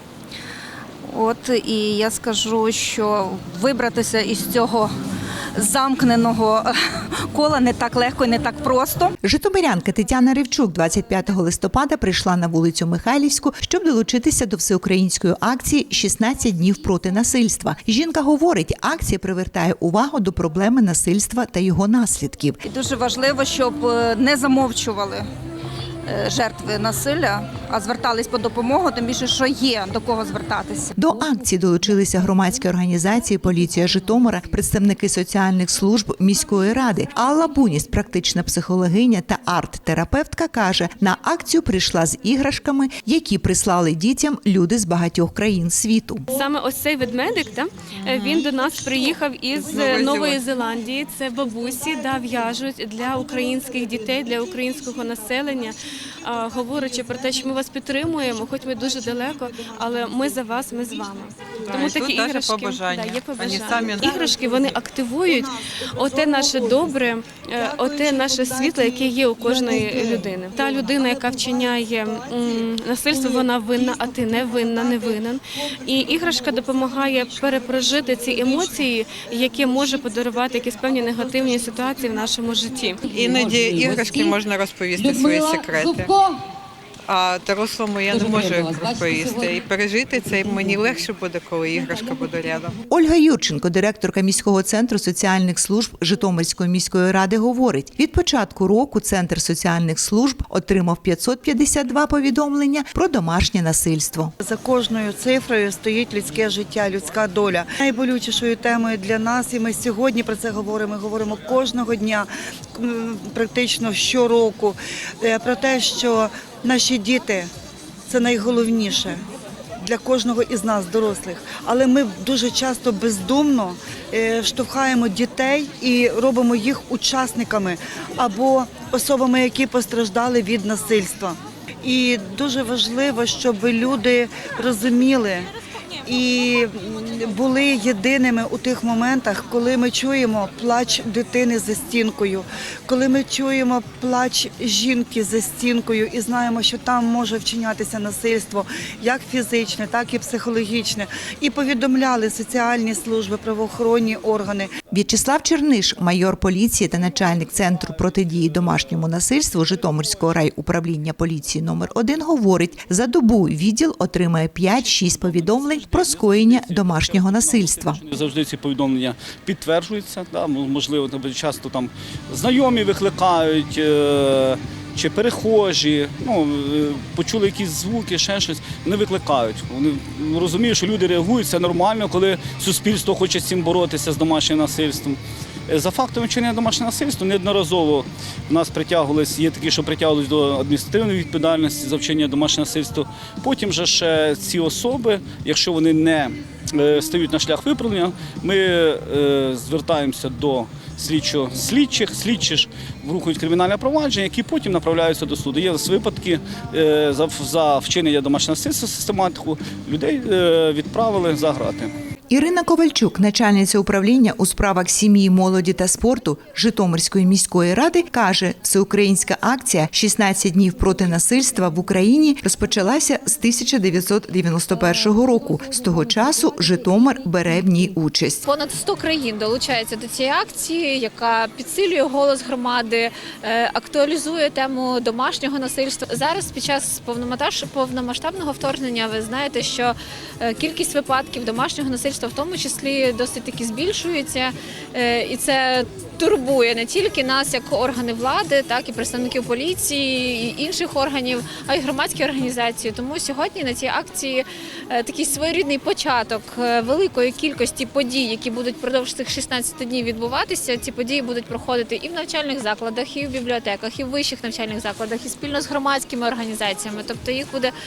От і я скажу, що вибратися із цього замкненого кола не так легко і не так просто. Житомирянка Тетяна Ривчук 25 листопада прийшла на вулицю Михайлівську, щоб долучитися до всеукраїнської акції «16 днів проти насильства. Жінка говорить, акція привертає увагу до проблеми насильства та його наслідків. І дуже важливо, щоб е, не замовчували жертви насилля, а звертались по допомогу, тим більше, що є до кого звертатися. До акції долучилися громадські організації, поліція Житомира, представники соціальних служб міської ради. Алла Буніс, практична психологиня та арт-терапевтка, каже, на акцію прийшла з іграшками, які прислали дітям люди з багатьох країн світу. Саме ось цей ведмедик, та, е, він до нас приїхав із е, Нової Зеландії. Це бабусі, да, в'яжуть для українських дітей, для українського населення, говорячи про те, що ми вас підтримуємо, хоч ми дуже далеко, але ми за вас, ми з вами. Тому такі іграшки побажання. Да, є Вони побажання. самі- Іграшки вони активують оте наше добре, е, оте наше світло, яке є у кожної людини. Та людина, яка вчиняє насильство, вона винна, а ти не винна, не винен. І іграшка допомагає перепрожити ці емоції, які може подарувати якісь певні негативні ситуації в нашому житті. Іноді іграшки можна розповісти свої секрети. А дорослому я не можу розповісти. І пережити це мені легше буде, коли іграшка буде рядом. Ольга Юрченко, директорка міського центру соціальних служб Житомирської міської ради, говорить: від початку року центр соціальних служб отримав 552 повідомлення про домашнє насильство. За кожною цифрою стоїть людське життя, людська доля. Найболючішою темою для нас, і ми сьогодні про це говоримо. Ми говоримо кожного дня, практично щороку, е, про те, що наші діти це найголовніше. Для кожного із нас, дорослих, але ми дуже часто бездумно е, штовхаємо дітей і робимо їх учасниками або особами, які постраждали від насильства. І дуже важливо, щоб люди розуміли і були єдиними у тих моментах, коли ми чуємо плач дитини за стінкою, коли ми чуємо плач жінки за стінкою і знаємо, що там може вчинятися насильство, як фізичне, так і психологічне. І повідомляли соціальні служби, правоохоронні органи. В'ячеслав Черниш, майор поліції та начальник центру протидії домашньому насильству Житомирського райуправління поліції номер 1 говорить: за добу відділ отримає 5-6 повідомлень про скоєння домашнього насильства. Завжди ці повідомлення підтверджуються. Да, можливо, часто там знайомі викликають. Чи перехожі, ну е, почули якісь звуки, ще щось, не викликають. Вони розуміють, що люди реагують, це нормально, коли суспільство хоче з цим боротися з домашнім насильством. Е, За фактом вчинення домашнього насильства неодноразово в нас притягувались, є такі, що притягувались до адміністративної відповідальності за вчинення домашнього насильства. Потім же ще ці особи, якщо вони не е, стають на шлях виправлення, ми звертаємося до слідчо слідчих, слідчі ж врухують кримінальне провадження, які потім направляються до суду. Є випадки е, за, вчинення домашнього систематику людей е, відправили за грати. Ірина Ковальчук, начальниця управління у справах сім'ї, молоді та спорту Житомирської міської ради, каже, всеукраїнська акція «16 днів проти насильства в Україні розпочалася з 1991 року. З того часу Житомир бере в ній участь. Понад 100 країн долучаються до цієї акції, яка підсилює голос громади, е, актуалізує тему домашнього насильства. Зараз під час повномасштабного вторгнення ви знаєте, що е, кількість випадків домашнього насильства в тому числі досить таки збільшується, Е, і це турбує не тільки нас, як органи влади, так і представників поліції і інших органів, а й громадські організації. Тому сьогодні на цій акції е, такий своєрідний початок е, великої кількості подій, які будуть впродовж цих 16 днів відбуватися. Ці події будуть проходити і в навчальних закладах, і в бібліотеках, і в вищих навчальних закладах, і спільно з громадськими організаціями. Тобто їх буде